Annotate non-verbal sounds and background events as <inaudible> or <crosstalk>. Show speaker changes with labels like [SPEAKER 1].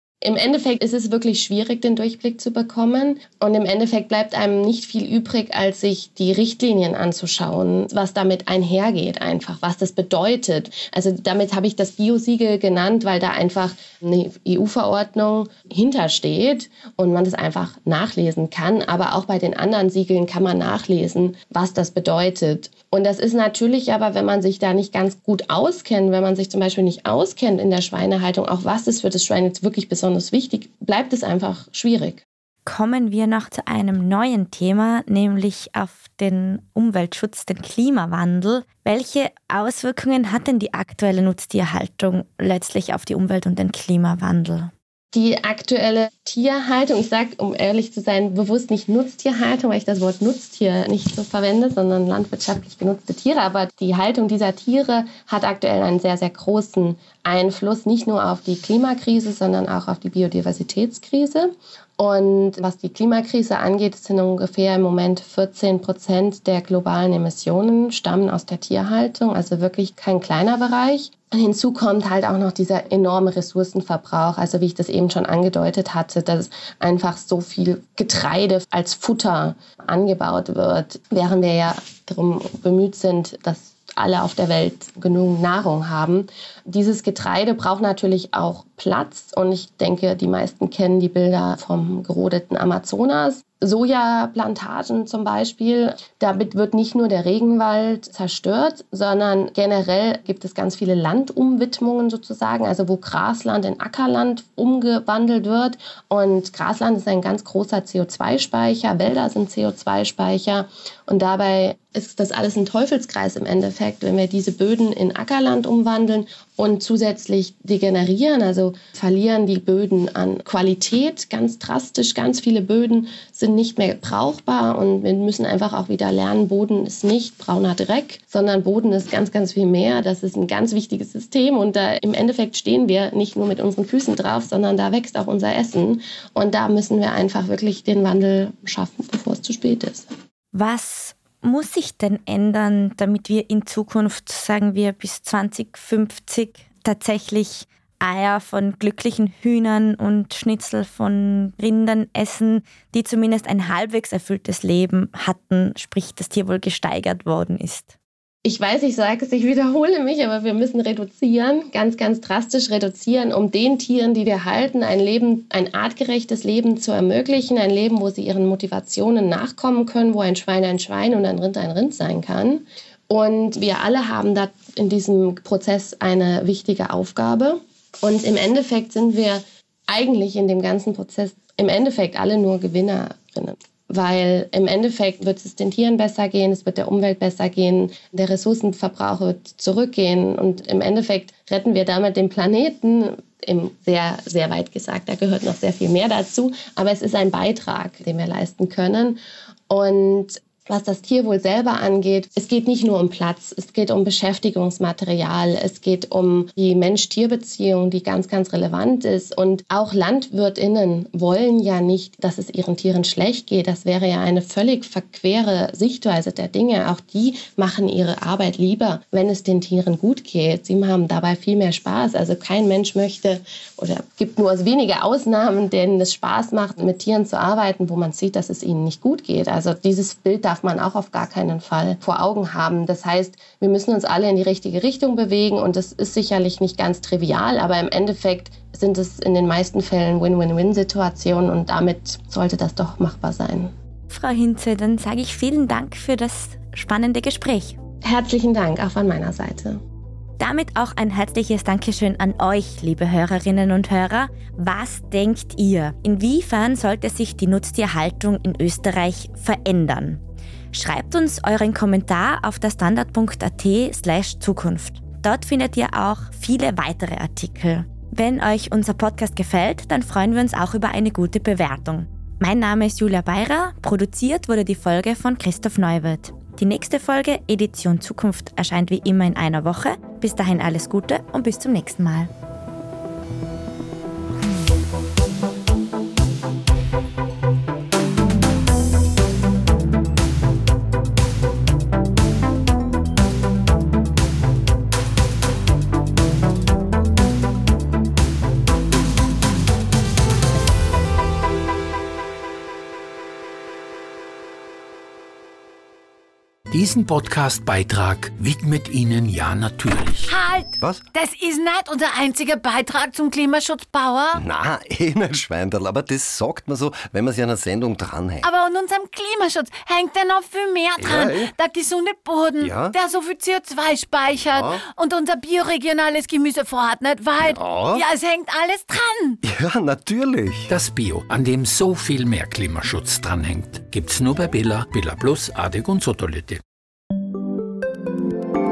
[SPEAKER 1] Im Endeffekt ist es wirklich schwierig, den Durchblick zu bekommen. Und im Endeffekt bleibt einem nicht viel übrig, als sich die Richtlinien anzuschauen, was damit einhergeht einfach, was das bedeutet. Also damit habe ich das Biosiegel genannt, weil da einfach eine EU-Verordnung hintersteht und man das einfach nachlesen kann. Aber auch bei den anderen Siegeln kann man nachlesen, was das bedeutet. Und das ist natürlich aber, wenn man sich da nicht ganz gut auskennt, wenn man sich zum Beispiel nicht auskennt in der Schweinehaltung, auch was ist für das Schwein jetzt wirklich besonders besonders wichtig, bleibt es einfach schwierig.
[SPEAKER 2] Kommen wir noch zu einem neuen Thema, nämlich auf den Umweltschutz, den Klimawandel. Welche Auswirkungen hat denn die aktuelle Nutztierhaltung letztlich auf die Umwelt und den Klimawandel?
[SPEAKER 1] Die aktuelle Tierhaltung, ich sage, um ehrlich zu sein, bewusst nicht Nutztierhaltung, weil ich das Wort Nutztier nicht so verwende, sondern landwirtschaftlich genutzte Tiere. Aber die Haltung dieser Tiere hat aktuell einen sehr, sehr großen Einfluss, nicht nur auf die Klimakrise, sondern auch auf die Biodiversitätskrise. Und was die Klimakrise angeht, sind ungefähr im Moment 14 Prozent der globalen Emissionen stammen aus der Tierhaltung, also wirklich kein kleiner Bereich. Hinzu kommt halt auch noch dieser enorme Ressourcenverbrauch. Also wie ich das eben schon angedeutet hatte, dass einfach so viel Getreide als Futter angebaut wird, während wir ja darum bemüht sind, dass alle auf der Welt genug Nahrung haben. Dieses Getreide braucht natürlich auch Platz und ich denke, die meisten kennen die Bilder vom gerodeten Amazonas. Sojaplantagen zum Beispiel. Damit wird nicht nur der Regenwald zerstört, sondern generell gibt es ganz viele Landumwidmungen sozusagen, also wo Grasland in Ackerland umgewandelt wird. Und Grasland ist ein ganz großer CO2-Speicher, Wälder sind CO2-Speicher. Und dabei ist das alles ein Teufelskreis im Endeffekt, wenn wir diese Böden in Ackerland umwandeln und zusätzlich degenerieren, also verlieren die Böden an Qualität ganz drastisch. Ganz viele Böden sind nicht mehr brauchbar und wir müssen einfach auch wieder lernen, Boden ist nicht brauner Dreck, sondern Boden ist ganz, ganz viel mehr. Das ist ein ganz wichtiges System und da im Endeffekt stehen wir nicht nur mit unseren Füßen drauf, sondern da wächst auch unser Essen und da müssen wir einfach wirklich den Wandel schaffen, bevor es zu spät ist.
[SPEAKER 2] Was muss sich denn ändern, damit wir in Zukunft, sagen wir bis 2050, tatsächlich Eier von glücklichen Hühnern und Schnitzel von Rindern essen, die zumindest ein halbwegs erfülltes Leben hatten, sprich das Tierwohl gesteigert worden ist?
[SPEAKER 1] Ich weiß, ich sage es, ich wiederhole mich, aber wir müssen reduzieren, ganz, ganz drastisch reduzieren, um den Tieren, die wir halten, ein Leben, ein artgerechtes Leben zu ermöglichen, ein Leben, wo sie ihren Motivationen nachkommen können, wo ein Schwein ein Schwein und ein Rind ein Rind sein kann. Und wir alle haben da in diesem Prozess eine wichtige Aufgabe. Und im Endeffekt sind wir eigentlich in dem ganzen Prozess im Endeffekt alle nur Gewinnerinnen weil im Endeffekt wird es den Tieren besser gehen, es wird der Umwelt besser gehen, der Ressourcenverbrauch wird zurückgehen und im Endeffekt retten wir damit den Planeten. Im sehr, sehr weit gesagt, da gehört noch sehr viel mehr dazu, aber es ist ein Beitrag, den wir leisten können. Und was das Tierwohl selber angeht, es geht nicht nur um Platz, es geht um Beschäftigungsmaterial, es geht um die Mensch-Tier-Beziehung, die ganz, ganz relevant ist. Und auch LandwirtInnen wollen ja nicht, dass es ihren Tieren schlecht geht. Das wäre ja eine völlig verquere Sichtweise der Dinge. Auch die machen ihre Arbeit lieber, wenn es den Tieren gut geht. Sie haben dabei viel mehr Spaß. Also kein Mensch möchte oder gibt nur wenige Ausnahmen, denen es Spaß macht, mit Tieren zu arbeiten, wo man sieht, dass es ihnen nicht gut geht. Also dieses Bild darf darf man auch auf gar keinen Fall vor Augen haben. Das heißt, wir müssen uns alle in die richtige Richtung bewegen und das ist sicherlich nicht ganz trivial, aber im Endeffekt sind es in den meisten Fällen Win-Win-Win-Situationen und damit sollte das doch machbar sein.
[SPEAKER 2] Frau Hinze, dann sage ich vielen Dank für das spannende Gespräch.
[SPEAKER 1] Herzlichen Dank auch von meiner Seite.
[SPEAKER 2] Damit auch ein herzliches Dankeschön an euch, liebe Hörerinnen und Hörer. Was denkt ihr? Inwiefern sollte sich die Nutztierhaltung in Österreich verändern? Schreibt uns euren Kommentar auf der standard.at slash Zukunft. Dort findet ihr auch viele weitere Artikel. Wenn euch unser Podcast gefällt, dann freuen wir uns auch über eine gute Bewertung. Mein Name ist Julia Beirer, produziert wurde die Folge von Christoph Neuwirth. Die nächste Folge Edition Zukunft erscheint wie immer in einer Woche. Bis dahin alles Gute und bis zum nächsten Mal.
[SPEAKER 3] Diesen Podcast-Beitrag widmet Ihnen ja natürlich.
[SPEAKER 4] Halt!
[SPEAKER 5] Was?
[SPEAKER 4] Das ist nicht unser einziger Beitrag zum Klimaschutz, Bauer.
[SPEAKER 5] Na, <laughs> eh nicht, Schweinderl, aber das sagt man so, wenn man sich an einer Sendung dranhängt.
[SPEAKER 4] Aber an unserem Klimaschutz hängt ja noch viel mehr dran.
[SPEAKER 5] eh.
[SPEAKER 4] Der gesunde Boden,
[SPEAKER 5] Ja.
[SPEAKER 4] der so viel CO2 speichert
[SPEAKER 5] Ja.
[SPEAKER 4] und unser bioregionales Gemüse vorhat nicht weit.
[SPEAKER 5] Ja.
[SPEAKER 4] ja, es hängt alles dran.
[SPEAKER 5] Ja, natürlich.
[SPEAKER 3] Das Bio, an dem so viel mehr Klimaschutz dranhängt, gibt's nur bei Billa, Billa Plus, Adek und Sotolite.